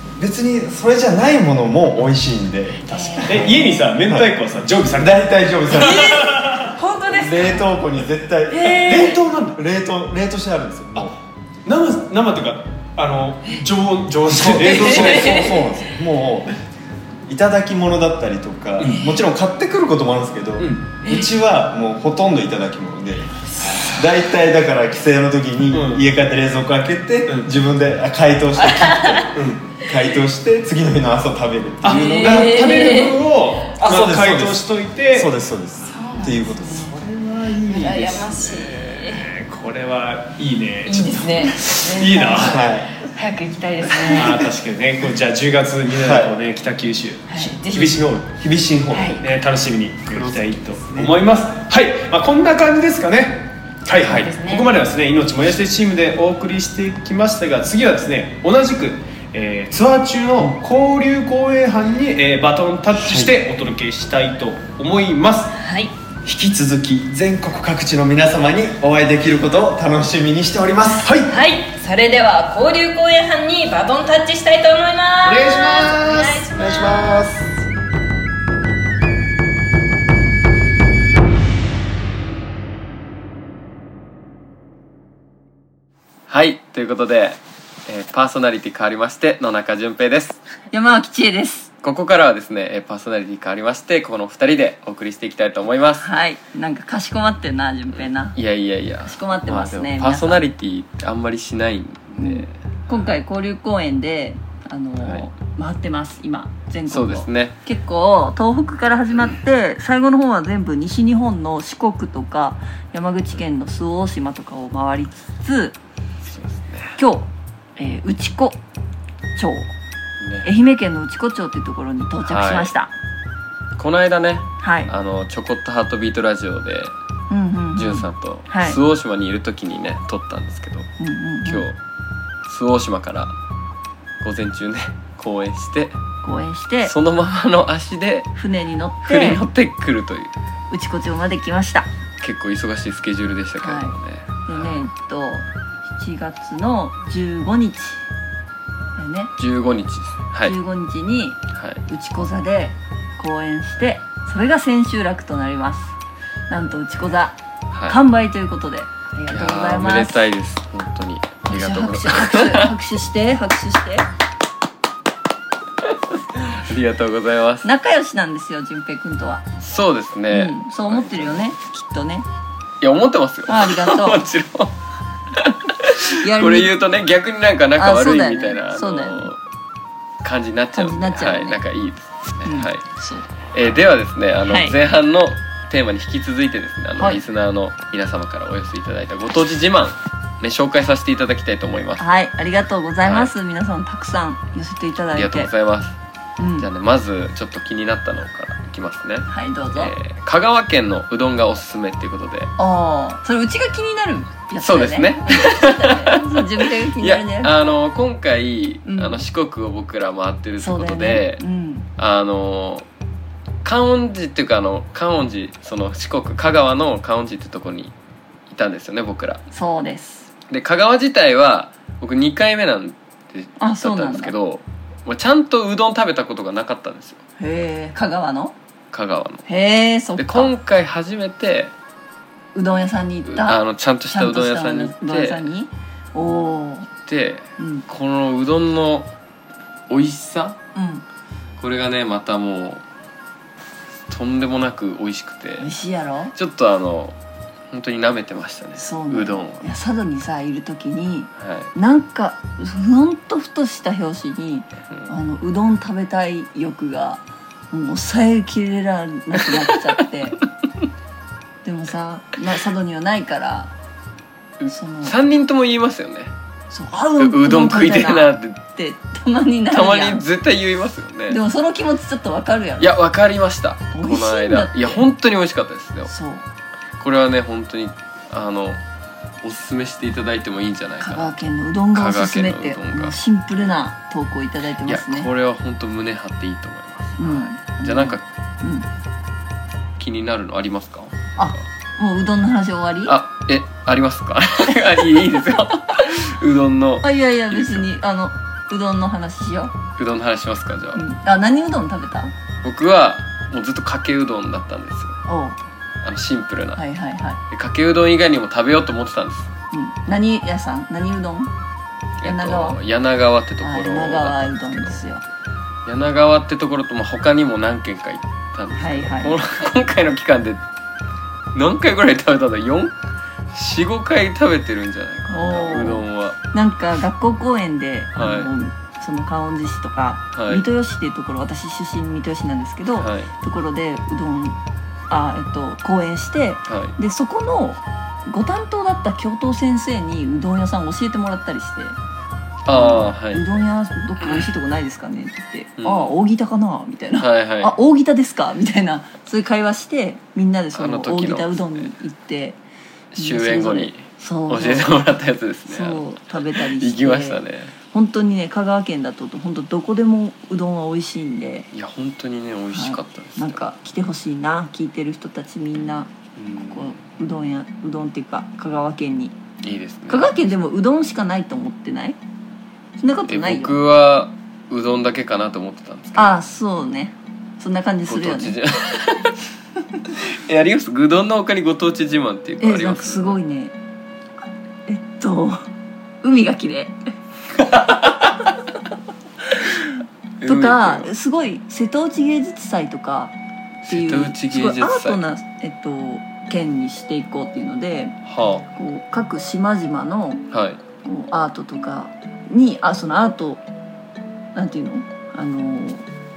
別にそれじゃないものも美味しいんでえ家にさ明太子はさ常備されてる大体丈夫さ本当です冷凍庫に絶対へー冷凍なんだ冷凍冷凍してあるんですよもう生生っていうかあの常温常温しそうて冷凍しそう てそうそうなんですよもういただき物だったりとか、もちろん買ってくることもあるんですけど、うんちはもうほとんどいただき物で大体だから帰省の時うんに家帰って冷蔵庫開けて、うん自分であ解凍して切って解凍して次の日の朝食べるっていうあへーだから食べる分をあそまあうです解凍しといてそうですそうですうなんですっていうことです羨ましいえーこれはいいねいいですねちょっといいなはい早く行きたいですねあー確かにねこうじゃあ10月になるとね北九州はいぜひ厳しいの日々新法、はいね、楽しみに行きたいと思います。はい、まあ、こんな感じですかね。はいはい、そうですねここまではですね、命燃やしてチームでお送りしてきましたが、次はですね、同じく。えーツアー中の交流公演班に、えーバトンタッチしてお届けしたいと思います。はい引き続き全国各地の皆様にお会いできることを楽しみにしておりますはいはい、それでは交流公演班にバトンタッチしたいと思います。お願いしますお願お願いいしします。ますはい、ということで、えーパーソナリティ変わりまして野中淳平です。山脇千恵ですここからはですね、えーパーソナリティ変わりまして、この二人でお送りしていきたいと思います。はいなんかかしこまってんな順平ないやいやいや。かしこまってますあねでもパーソナリリティってあんまりしないんで、今回交流公演であのーはい回ってます今全そ国うをですね。結構東北から始まって最後の方は全部西日本の四国とか山口県の周防大島とかを回りつつ今日、えー内子町ね愛媛県の内子町っていうところに到着しましたこの間ね、はい、あの、ちょこっとハートビートラジオで、うんうん、うん、淳さんとはい周防大島にいる時にね、撮ったんですけど、うんうんうん今日、周防大島から午前中ね、公演して、公演してそのままの足で、船に乗っ振りて乗ってくるという内子町まで来ました結構忙しいスケジュールでしたけれどもね、でねえっと7月の15日れね15日ですはい、は15日にい、内子座で公演してそれが千秋楽となりますなんと内子座は完売ということでありがいとうござやいーおめまですたいです本当にありがとうご拍 ざい手ます拍手拍手して拍手してありがとうございます仲良しなんですよ純平くんとは、そうですね、うん、そう思ってるよねきっとねいや思ってますよあありがともうちろんいや これう言うとね逆になんか仲悪いあそうだよねみたいな、あのそうだよね感じになっちゃうんで感じになっちゃうよねはい、仲いいですね、うんはい、そうえーではですねあの、はい前半のテーマに引き続いてですねあの、はいリスナーの皆様からお寄せいただいたご当地自慢、ね、紹介させていただきたいと思いますあはいありがとうございます、皆さんたくさん寄せていただりいてがとうございますうんじゃあねまずちょっと気になったのからいきますね、はいどうえぞ、ー香川県のうどんがおすすめっていうことでああそれうちが気になるやつだそうよねですね そう自分が気いになやるねあの今回、うんあの四国を僕ら回ってるってそこうだとよでね、うん、あの観音寺っていうかあの観音寺その四国香川の観音寺ってとこにいたんですよね僕らそうですで香川自体は僕2回目なんでだあったそうなんんだですけどもうちゃんとうどん食べたことがなかったんですよへえ香川の香川のへえそっでか今回初めてうどん屋さんに行っうたあのちゃんとしたうどん屋さんにちゃ行っとしたうどん屋てさんにおおーでうんうんこのうどんの美味しさこれがねまたもうとんでもなく美味しくて美味しいやろちょっとあの本当に舐めてましたねそうなのうどんをいや佐渡にさいる時にはい、なんかほんとふとした拍子にうんあのうどん食べたい欲がもう抑えきれなくなっちゃって でもさ、まあ、佐渡にはないからその3人とも言いますよねそう合うううどん食いてえなってってたまになるたやまんに絶対言いますよでねもその気持ちちょっとわかるやろいや分かりましたこ美味しいんのだっ間ていや本当に美味しかったですよそうこれはね本当にあのおすすめしていただいてもいいんじゃない香か川な県のうどんがおすすめって香川県のうどんがもうシンプルな投稿いただいていまやすねこれは本当胸張っていいと思います、うんはいじゃあなんかうん気になるのありますかあもううどんの話終わりあえありますか あいいいいですようどんのあいやいやいいで別すよにあのうどんの話しよう、うどんの話しますかじゃあ、うん、あ何うどん食べた僕はもうずっとかけうどんだったんですよおうあのシンプルな、はいはいはでかけうどん以外にも食べようと思ってたんですい、うん、何屋さん何うどん柳川えっと、柳川ってとこあろ柳だ川ったですうんどんけどですよ柳川ってところと、まあ、他にも何軒か行ったんですはいはいこの今回の期間で何回ぐらい食べたんだ445回食べてるんじゃないかなおーうどんはなんか学校公演で、はいあのその観音寺市とか、はい三豊市っていうところ私出身三豊市なんですけど、はいところでうどんあえっと公演してはでそこのご担当だった教頭先生にうどん屋さん教えてもらったりしていあー、はい、うどん屋どっか美味しいとこないですかね?」って言って「うんああ扇田かな?」みたいな「はいはいあ扇田ですか?」みたいなそういう会話してみんなでそあのの時扇の田うどんに行って終演後にそ教うえてもらったやつですねそう食べたりして行きましたね本当にね香川県だと本当どこでもうどんは美味しいんでいや本当にね美味しかったです、なんか来てほしいな聞いてる人たちみんなうんこううどんやうどんっていうか香川県にいいですね香川県でもうどんしかないと思ってないそんなことえないよ僕はうどんだけかなと思ってたんですけどああそうねそんな感じするごよ当地 ね自えありますうどんの他にご当地自慢っていうえかありなまんかすすごいねえっと海が綺麗とか海すごい瀬戸内芸術祭とかっていう瀬戸内芸術祭すごいアートな、えっと、県にしていこうっていうのではこう各島々のあはいこうアートとかにあそのアートなんていうのあの